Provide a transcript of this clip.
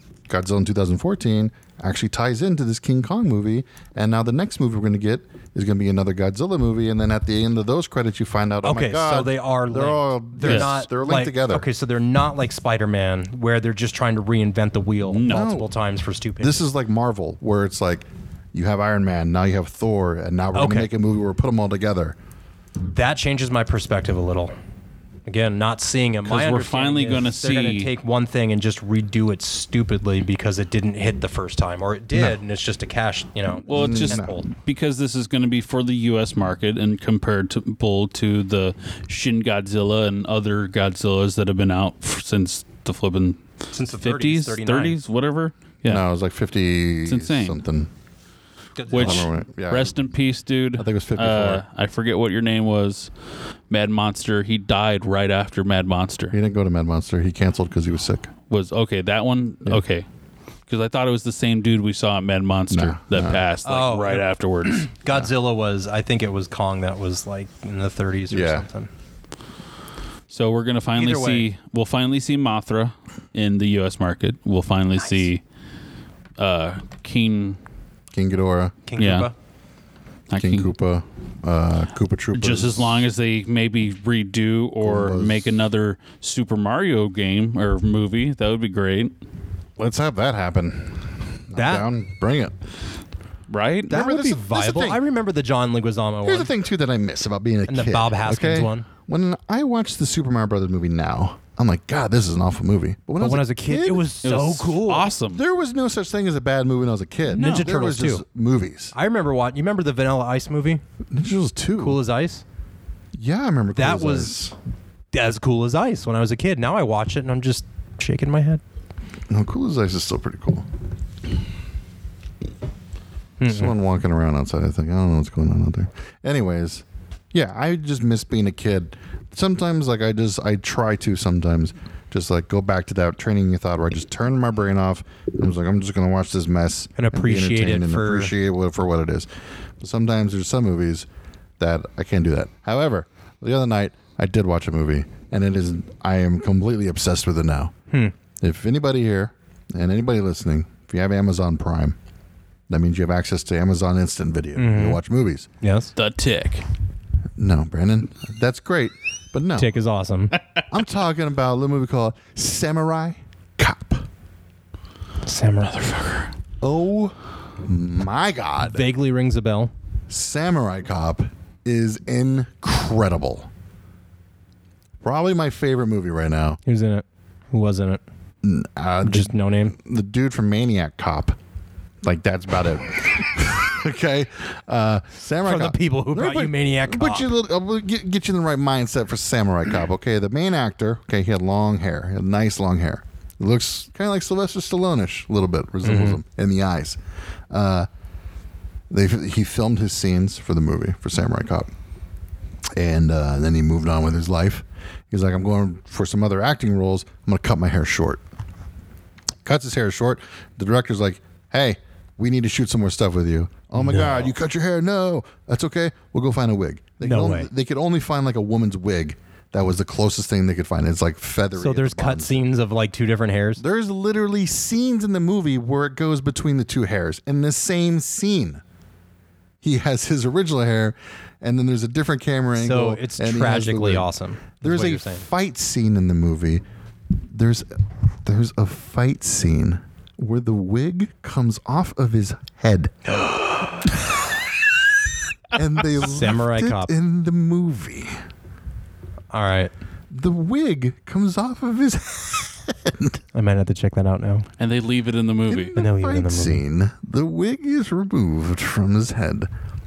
Godzilla in 2014 actually ties into this King Kong movie. And now the next movie we're going to get is going to be another Godzilla movie. And then at the end of those credits, you find out, oh Okay, my God, so they are linked. they're all they're yes, not they're linked like- together. Okay, so they're not like Spider-Man where they're just trying to reinvent the wheel multiple times for stupid. This is like Marvel, where it's like you have Iron Man, now you have Thor, and now we're going Okay. to make a movie where we put them all together. that changes my perspective a little. Again, not seeing him. My we're understanding finally is gonna they're going see- to take one thing and just redo it stupidly because it didn't hit the first time, or it did, and it's just a cash. You know, Well, Mm, it's just No. because this is going to be for the U.S. market and comparable to the Shin Godzilla and other Godzillas that have been out f- since the flippin' since the 50s, 30s, 30s, whatever. Yeah. No, it was like 50 insane. something. Which I remember it. Yeah. rest in peace, dude. I think it was 54. I forget what your name was. Mad Monster. He died right after Mad Monster. He didn't go to Mad Monster. He canceled because he was sick. was okay. That one, okay, because I thought it was the same dude we saw at Mad Monster No, that passed like, Oh. right afterwards. Godzilla was, I think it was Kong that was like in the 30s or Yeah. something. So we're gonna finally Either way. see. We'll finally see Mothra in the U.S. market. We'll finally see uh, King, King Ghidorah, King Yeah. Koopa. not King King, Koopa, uh, Koopa Troopa. Just as long as they maybe redo or Goombas. make another Super Mario game or movie, that would be great, Let's have that happen. I'm That- down, bring it. right? That Remember would be this- this is the viable. thing. I remember the John Leguizamo Here's one. the thing too that I miss about being a And the kid. Bob Haskins okay? one. When I watch the Super Mario Brothers movie now, I'm like, God, this is an awful movie. But when I was a kid, it was It so was cool. awesome. there was no such thing as a bad movie when I was a kid. No. Ninja There was Turtles just 2. movies. I remember watching. You remember the Vanilla Ice movie, Ninja Turtles two. Cool as Ice? yeah, I remember. Cool That as was- Ice. As cool as ice when I was a kid. Now I watch it and I'm just shaking my head. no Cool as Ice is still pretty cool. Hmm. Someone walking around outside. I think I don't know what's going on out there. Anyways, yeah, I just miss being a kid. Sometimes, like I just I try to sometimes just like go back to that training you thought where I just turn my brain off. and I was like, I'm just gonna watch this mess And appreciate be it entertained and for- appreciate what for what it is. But sometimes there's some movies that I can't do that. However, the other night I did watch a movie, and it is I am completely obsessed with it now. If anybody here and anybody listening, if you have Amazon Prime, that means you have access to Amazon Instant Video. You watch movies. Yes. the Tick. No, Brandon, that's great, but no. Tick is awesome. I'm talking about a little movie called Samurai Cop. Samurai. Oh my God, Vaguely rings a bell. Samurai Cop is incredible. Probably my favorite movie right now. Who's in it? Who was in it? Uh, Just no name. the dude from Maniac Cop. Like that's about it. okay, uh, Samurai For the Cop. people who Let me brought you Maniac Put Cop. you a little- I'll get, get you in the right mindset for Samurai Cop. Okay, the main actor. Okay, he had long hair. He had nice long hair. He looks kind of like Sylvester Stallone-ish a little bit. Resembles Mm-hmm. him in the eyes. Uh, they he filmed his scenes for the movie for Samurai Cop and uh, then he moved on with his life. He's like, I'm going for some other acting roles. I'm going to cut my hair short. Cuts his hair short. The director's like, Hey, we need to shoot some more stuff with you. Oh my God, you cut your hair? No, that's okay. We'll go find a wig. They No could only, way. They could only find like a woman's wig. That was the closest thing they could find. It's like feathery. So at the there's bottom. cut scenes of like two different hairs. There's literally scenes in the movie where it goes between the two hairs in the same scene. He has his original hair, and then there's a different camera So angle. it's and he has the tragically wig. awesome. is There's what a you're saying. fight scene in the movie. There's there's a fight scene where the wig comes off of his head. and they Samurai left it Cop. in the movie. All right. The wig comes off of his head. I might have to check that out now. And they leave it in the movie. In the know you were fight in the movie. scene, the wig is removed from his head.